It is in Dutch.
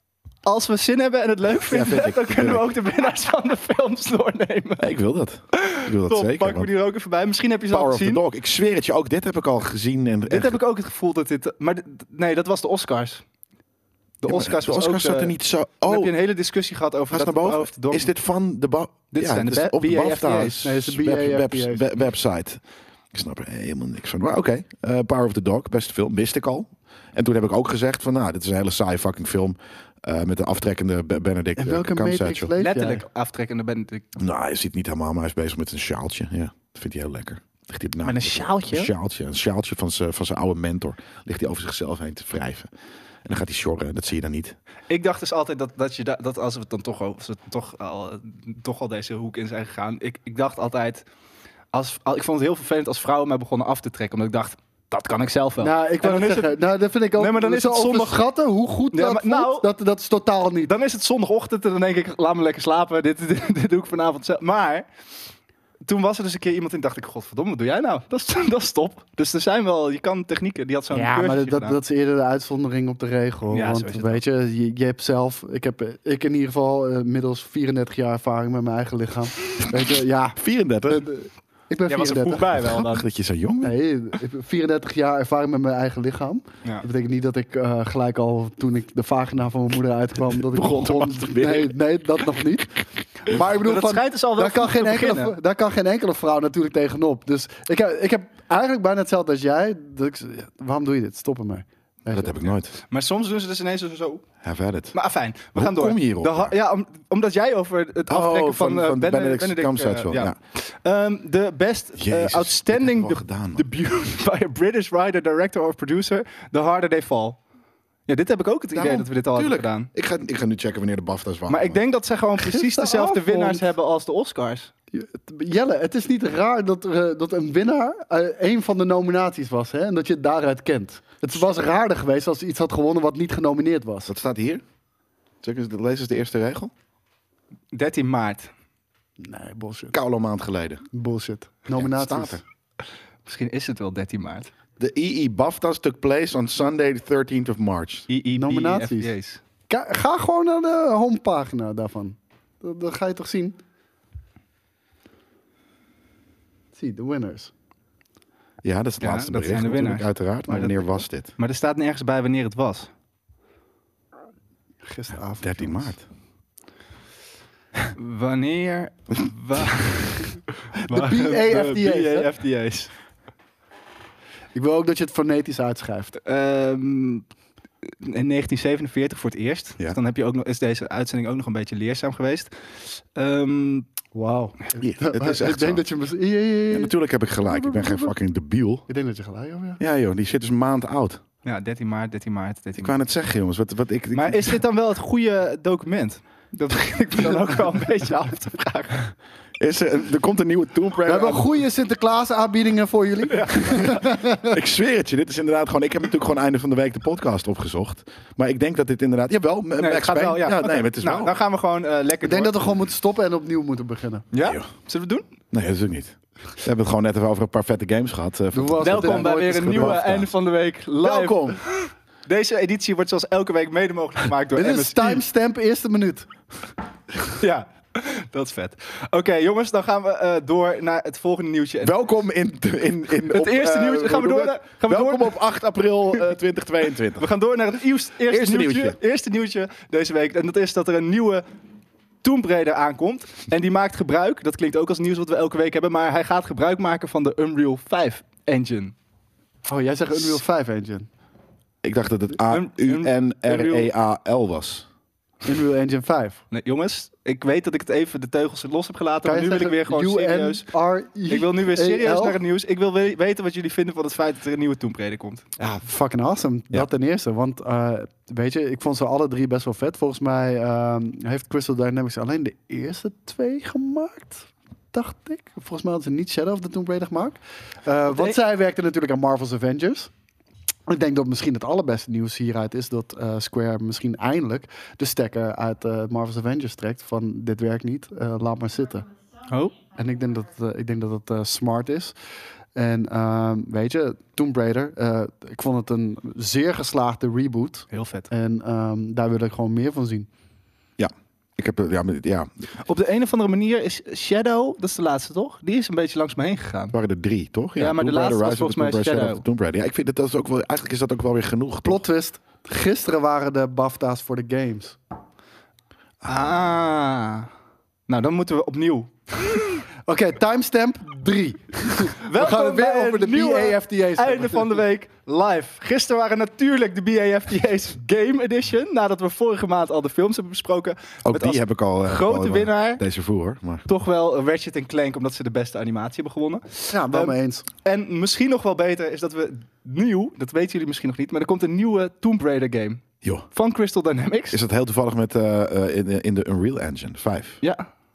als we zin hebben en het leuk vinden, vind ik. dan kunnen we Tuurlijk. ook de winnaars van de films doornemen. Nee, ik wil dat. Ik wil dat Top, zeker. pakken we want die er ook even bij. Misschien heb je ze al Power of the gezien. Dog. Ik zweer het je ook. Dit heb ik al gezien. En Dit heb ik ook het gevoel dat dit... Maar d- d- nee, dat was de Oscars. De Oscars, de was Oscars ook, zat eh, er niet zo... Dan heb Oh, je een hele discussie gehad over Ga eens dat naar boven. Power of the Dog- Is dit van de... ba- Dit zijn de dit is ba- op de BAFTA's. BAFTA's Nee, dit is de web- web- BAFTA's. web- website. Ik snap er helemaal niks van. Maar oké, eh, Power of the Dog, beste film, wist ik al. En toen heb ik ook gezegd van, nou, dit is een hele saaie fucking film. eh, met de aftrekkende Be- Benedict En eh, welke matrix Cumberbatch. leef Letterlijk jij? aftrekkende ben ik... Nou, hij zit niet helemaal, maar hij is bezig met een sjaaltje. Ja, dat vindt hij heel lekker. Ligt hij op Met een sjaaltje? Een sjaaltje, een sjaaltje van zijn van zijn oude mentor. Ligt hij over zichzelf heen te wrijven. En dan gaat hij sjorren, dat zie je dan niet. Ik dacht dus altijd dat, dat, je da- dat als we het dan toch, al- als we toch, al, toch al deze hoek in zijn gegaan. Ik, ik dacht altijd. Als, al- ik vond het heel vervelend als vrouwen mij begonnen af te trekken. Omdat ik dacht, dat kan ik zelf wel. Nou, ik En wou dan is zeggen, nou, dat vind ik ook Nee, maar dan is zo het zondag- overschatten hoe goed Ja, dat maar voelt, nou- dat, dat is totaal niet. Dan is het zondagochtend en dan denk ik, laat me lekker slapen. Dit, dit, dit doe ik vanavond zelf. Maar toen was er dus een keer iemand en dacht ik, godverdomme, wat doe jij nou? Dat is, dat is top. Dus er zijn wel, je kan technieken. Die had zo'n Ja, maar cursusje dat, dat, gedaan. dat is eerder de uitzondering op de regel. Ja, zo want is het weet je, je, je hebt zelf, ik heb eh, ik in ieder geval eh, inmiddels 34 jaar ervaring met mijn eigen lichaam. weet je, ja, 34? eh, ik ben Jij was er vroeg 34. bij wel. Dan. Grappig dat je zo jong bent. Nee, ik heb 34 jaar ervaring met mijn eigen lichaam. Ja. Dat betekent niet dat ik eh, gelijk al toen ik de vagina van mijn moeder uitkwam, dat ik Begon te masturberen. Nee, nee, dat nog niet. Maar ik bedoel, Maar dat van, schijnt dus al wel daar kan, vroeg geen te enkele, beginnen. daar kan geen enkele vrouw natuurlijk tegenop. Dus ik heb, ik heb eigenlijk bijna hetzelfde als jij. Dat ik, z- ja, waarom doe je dit? Stop ermee. Weet je. Dat heb ik nooit. Maar soms doen ze dus ineens zo- zo. Have had it. Maar afijn, we Hoe gaan door. kom je hierop? De ha- ja, om- omdat jij over het aftrekken Oh, van, van- eh, van Bene- Benedict eh, Cumberbatch, ja. Ehm, de best eh, Jezus, dit outstanding hebben we al gedaan, man. debut by a British writer, director of producer, The Harder They Fall. Ja, dit heb ik ook het idee Daarom, dat we dit al tuurlijk. hebben gedaan. Ik ga, ik ga nu checken wanneer de BAFTA's waren. Maar ik denk dat zij gewoon precies dezelfde Gisteravond. winnaars hebben als de Oscars. Je- het- Jelle, het is niet raar dat, er, eh, dat een winnaar eh, een van de nominaties was. Hè? En dat je het daaruit kent. Het was raarder geweest als ze iets had gewonnen wat niet genomineerd was. Wat staat hier? Check eens, lees eens de eerste regel. 13 maart. Nee, bullshit. Koude maand geleden. Bullshit. Ja, het Nominaties. staat Misschien is het wel 13 maart. De EE BAFTA's took place on Sunday the 13th of March. IEB, Nominaties. FBA's. Ka- ga gewoon naar de homepagina daarvan. Dan, dan ga je toch zien. Zie, de winners. Ja, dat is het Ja, laatste dat bericht zijn de natuurlijk, winnaars. uiteraard. Maar, Maar dat- wanneer was dit? Maar er staat nergens bij wanneer het was. Gisteravond. 13 jongens. maart. Wanneer... wa- waren BAFDA's, hè? BAFDA's. Ik wil ook dat je het fonetisch uitschrijft. Ehm, in 1947 voor het eerst. Ja. Dus dan heb je ook nog, is deze uitzending ook nog een beetje leerzaam geweest. Ehm, Wauw. Ja, het is Ik echt denk zo. dat je misschien... Ja, ja, ja. Ja, natuurlijk heb ik gelijk. Ik ben geen fucking debiel. Ik denk dat je gelijk hebt, ja. Ja joh, die shit is een maand oud. ja, 13 maart, 13 maart, 13 Ik wou net zeggen jongens, wat, wat ik... ik- Maar is dit dan wel het goede document? Dat begin ik me dan ook wel een beetje af te vragen. is er, een- er komt een nieuwe Tomb We hebben Raider. goede Sinterklaas aanbiedingen voor jullie. Ik zweer het je, dit is inderdaad gewoon... Ik heb natuurlijk gewoon einde van de week de podcast opgezocht. Maar ik denk dat dit inderdaad... Jawel, M- Max Payne. ja. Oké. nee, maar het is nou, wel... Dan gaan we gewoon eh, lekker Ik denk dat door. we gewoon moeten stoppen en opnieuw moeten beginnen. Ja? Joh. Zullen we het doen? Nee, dat is ook niet. We hebben het gewoon net even over een paar vette games gehad. eh, Doe wel. dit Welkom bij nooit weer is een nieuwe gebeurd, ja. einde van de week live. Welkom! Deze editie wordt zoals elke week mede mogelijk gemaakt door Dit is MSI. timestamp eerste minuut. Ja, dat is vet. Oké, jongens, dan gaan we eh, door naar het volgende nieuwtje. En- Welkom in... in, in Het eerste eh, nieuwtje. Gaan we door hoe noem je naar- het? gaan we door Welkom naar- op 8 april eh, 2022. We gaan door naar het eerste, eerste, Eerste nieuwtje, nieuwtje. Eerste nieuwtje deze week. En dat is dat er een nieuwe Tomb Raider aankomt. En die maakt gebruik, dat klinkt ook als nieuws wat we elke week hebben, maar hij gaat gebruik maken van de Unreal 5 engine. Oh, jij zegt Unreal 5 Engine. Ik dacht dat het Een- een- A-U-N-R-E-A-L E was. Unreal Engine 5. Nee, jongens, ik weet dat ik het even de teugels los heb gelaten, Kan maar je nu wil ik zeggen weer gewoon UN serieus... R-I-E-L? E Ik wil nu weer serieus naar het nieuws. Ik wil we- weten wat jullie vinden van het feit dat er een nieuwe Tomb Raider komt. Ja, fucking awesome. Ja. Dat ten eerste. Want eh, weet je, ik vond ze alle drie best wel vet. Volgens mij ehm, heeft Crystal Dynamics alleen de eerste twee gemaakt. Dacht ik. Volgens mij hadden ze niet Shadow of the Tomb Raider gemaakt. Eh, want ik- zij werkte natuurlijk aan Marvel's Avengers. Ik denk dat misschien het allerbeste nieuws hieruit is dat eh, Square misschien eindelijk de stekker uit eh, Marvel's Avengers trekt. Van dit werkt niet, eh, laat maar zitten. Oh? En ik denk dat, eh, ik denk dat het eh, smart is. En ehm, weet je, Tomb Raider, eh, ik vond het een zeer geslaagde reboot. Heel vet. En ehm, daar wil ik gewoon meer van zien. Ik heb, eh, ja, maar- ja, Op de een of andere manier is Shadow, dat is de laatste toch? Die is een beetje langs me heen gegaan. het waren er drie, toch? Ja, maar de Tomb laatste Raider, was Rise of the volgens Tomb mij Raider, Shadow Shadow. of the Tomb Raider. Ja, ik vind dat, dat is ook wel, eigenlijk is dat ook wel weer genoeg. Plot twist, gisteren waren de BAFTA's voor de games. Ah. Nou, dan moeten we opnieuw. Oké, timestamp 3. We gaan het weer over de BAFTA's. Einde van de week live. Gisteren waren natuurlijk de BAFTA's Game Edition. Nadat we vorige maand al de films hebben besproken. Ook Met die als heb ik al... eh, grote al- winnaar. Deze voor, hoor. maar... Toch wel Ratchet Clank, omdat ze de beste animatie hebben gewonnen. Ja, wel Ehm, mee eens. En misschien nog wel beter is dat we nieuw, dat weten jullie misschien nog niet, maar er komt een nieuwe Tomb Raider game Joh. van Crystal Dynamics. Is dat heel toevallig met eh, eh, in, de- in de Unreal Engine E 5? Ja.